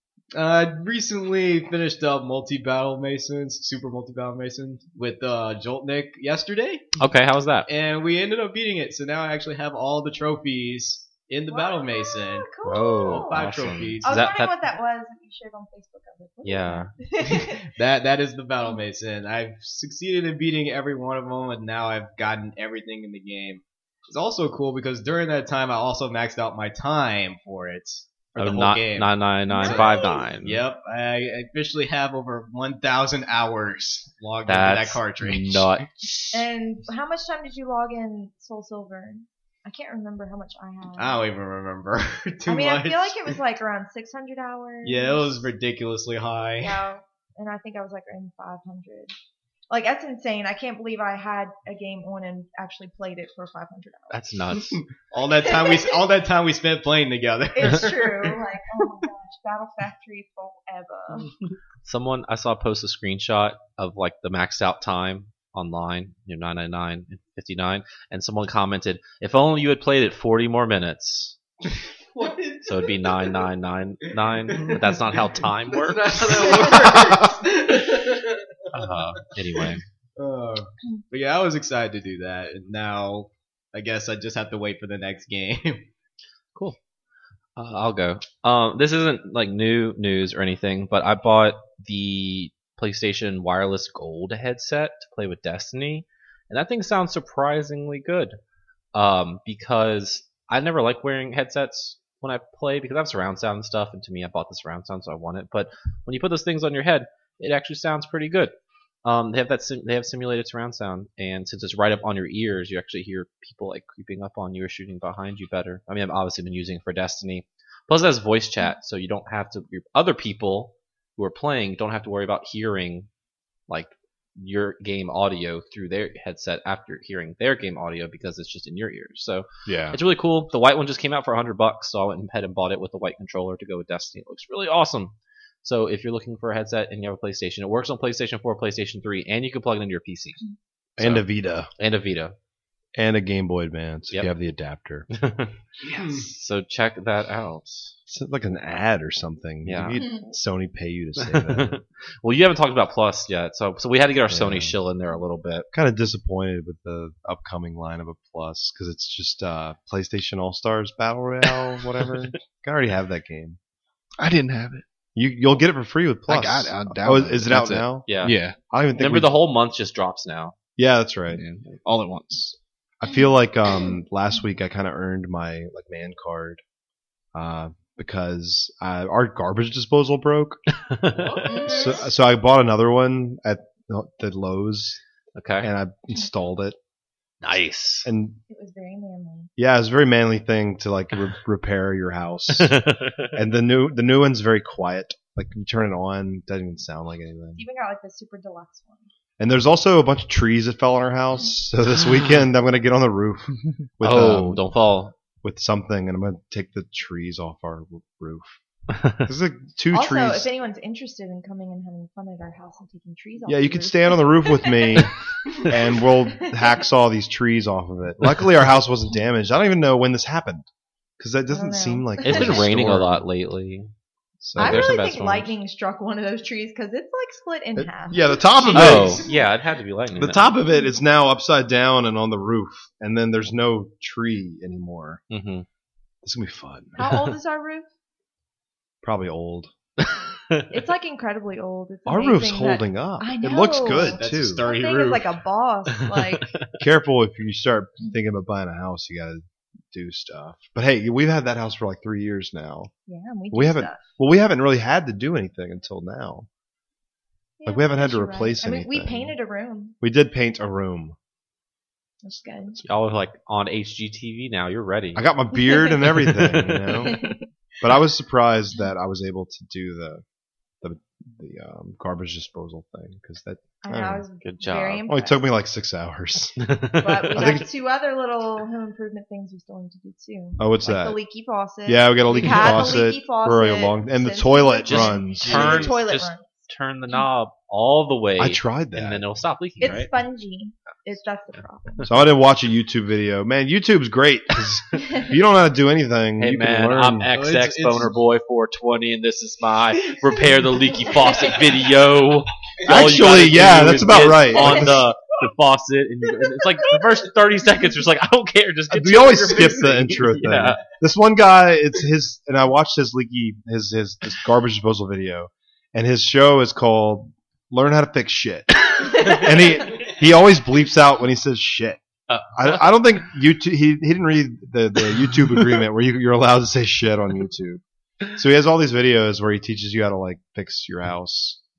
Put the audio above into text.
I recently finished up Multi Battle Masons, Super Multi Battle Mason with uh, Joltnik yesterday, Okay, how was that? and we ended up beating it. So now I actually have all the trophies in the Battle Mason. Cool. Whoa. Five Awesome. trophies. I was That- wondering that- what that was that you shared on Facebook. I was like, what is Yeah. that that is the Battle Mason. I've succeeded in beating every one of them, and now I've gotten everything in the game. It's also cool because during that time, I also maxed out my time for it for the Oh, whole not- game. 99959. Yep, I officially have over 1,000 hours logged into that That's cartridge. nuts. And how much time did you log in Soul Silver? I can't remember how much I had. I don't even remember Oh, too I mean, much. I feel like it was like around 600 hours. yeah, it was ridiculously high. Yeah. And I think I was like in 500. Like that's insane. I can't believe I had a game on and actually played it for 500 hours. That's nuts. All that time we all that time we spent playing together. It's true. Like, oh my gosh, Battle Factory forever. Someone I saw post a screenshot of like the maxed out time online, you know, 999 and 59, and someone commented, "If only you had played it 40 more minutes, What is so it'd be 9999." But that's not how time works. Uh, anyway, Uh, but yeah, I was excited to do that. And now I guess I just have to wait for the next game. uh, I'll go. Um, this isn't like new news or anything, but I bought the PlayStation Wireless Gold headset to play with Destiny, and that thing sounds surprisingly good. Um, because I never like wearing headsets when I play because I have surround sound and stuff, and to me, I bought the surround sound, so I want it. But when you put those things on your head, it actually sounds pretty good. Um, they have that sim- they have simulated surround sound, and since it's right up on your ears, you actually hear people like creeping up on you or shooting behind you better. I mean, I've obviously been using it for Destiny. Plus, it has voice chat, so you don't have to. Your other people who are playing don't have to worry about hearing like your game audio through their headset after hearing their game audio because it's just in your ears. So Yeah. it's really cool. The white one just came out for 100 bucks, so I went ahead and bought it with the white controller to go with Destiny. It looks really awesome. So if you're looking for a headset and you have a PlayStation, it works on PlayStation 4, PlayStation 3, and you can plug it into your PC And a Vita. and a Vita. And a Game Boy Advance. Yep. If you have the adapter. so check that out. It's like an ad or something. Yeah. You need Sony pay you to say that. well, you haven't talked about Plus yet, so so we had to get our Sony Yeah. shill in there a little bit. kind of disappointed with the upcoming lineup of Plus because it's just uh, PlayStation All Stars Battle Royale, whatever. I already have that game. I didn't have it. You you'll get it for free with Plus. I got it. I'll Oh, download is, is it out That's now? Yeah. Yeah. I don't even think. Remember we- the whole month just drops now. yeah, that's right. And all at once. I feel like um last week I kind of earned my like man card, uh because uh, our garbage disposal broke, so uh, so I bought another one at the the Lowe's okay. and I installed it Nice. and It was very manly. yeah, it's a very manly thing to like re- repair your house. and the new the new one's very quiet. Like you turn it on, doesn't even sound like anything. Steven got like the super deluxe one. And there's also a bunch of trees that fell on our house. So this weekend I'm gonna get on the roof with oh, um, don't fall. with something, and I'm gonna take the trees off our w- roof. There's like two also, trees. if anyone's interested in coming and having fun at our house and taking trees off, yeah, the you could roof- stand on the roof with me, and we'll hacksaw these trees off of it. Luckily, our house wasn't damaged. I don't even know when this happened because that don't doesn't know. seem like It's it was been raining a storm. lot lately. So I there's some really think best ones. lightning struck one of those trees because it's like split in It- half. yeah, the top of it. Oh, yeah, it had to be lightning. The then. top of it is now upside down and on the roof, and then there's no tree anymore. Mhm. This is gonna be fun. How old is our roof? Probably old. It's like incredibly old. It's Our amazing roof's that- holding up. I It looks know. good That's too. a That sturdy thing roof. is like a boss. Like Careful if you start thinking about buying a house, you gotta do stuff. But hey, we've had that house for like three years now. yeah, and we, do We haven't- stuff. Well, we haven't really had to do anything until now. like, we haven't had to you're right. replace I mean, We anything. painted a room. We did paint a room. That's good. Y'all are like on HGTV now. You're ready. I got my beard and everything, you know. But I was surprised that I was able to do the the the um, garbage disposal thing because that I know, I was Good very job. only impressed. Oh, took me like six hours. but we I have think- two other little home improvement things we still need to do too. Oh, what's like that? the leaky faucet. yeah, we got a We've leaky had the faucet leaky for a faucet long, and the since- toilet Just runs. turn- The toilet just- run. Turn the knob all the way, I tried that, and then it'll stop leaking. It's right? spongy. It's that's the problem. so I didn't watch a YouTube video. Man, YouTube's great 'cause if you don't know how to do anything, Hey you man, can learn. I'm XX Well, it's- Boner it's- Boy 420, and this is my repair the leaky faucet video. All you gotta Actually, yeah, do that's is about get right. On the, the faucet, and you- it's like the first 30 seconds. It's like I don't care. Just get we to what always you're skip the fixing. intro thing. Yeah. This one guy, it's his, and I watched his leaky, his his, his garbage disposal video, and his show is called "Learn How to Fix Shit." And he he always bleeps out when he says shit. Uh. I, I don't think YouTube. He, he didn't read the, the YouTube agreement where you, you're allowed to say shit on YouTube. So he has all these videos where he teaches you how to like fix your house.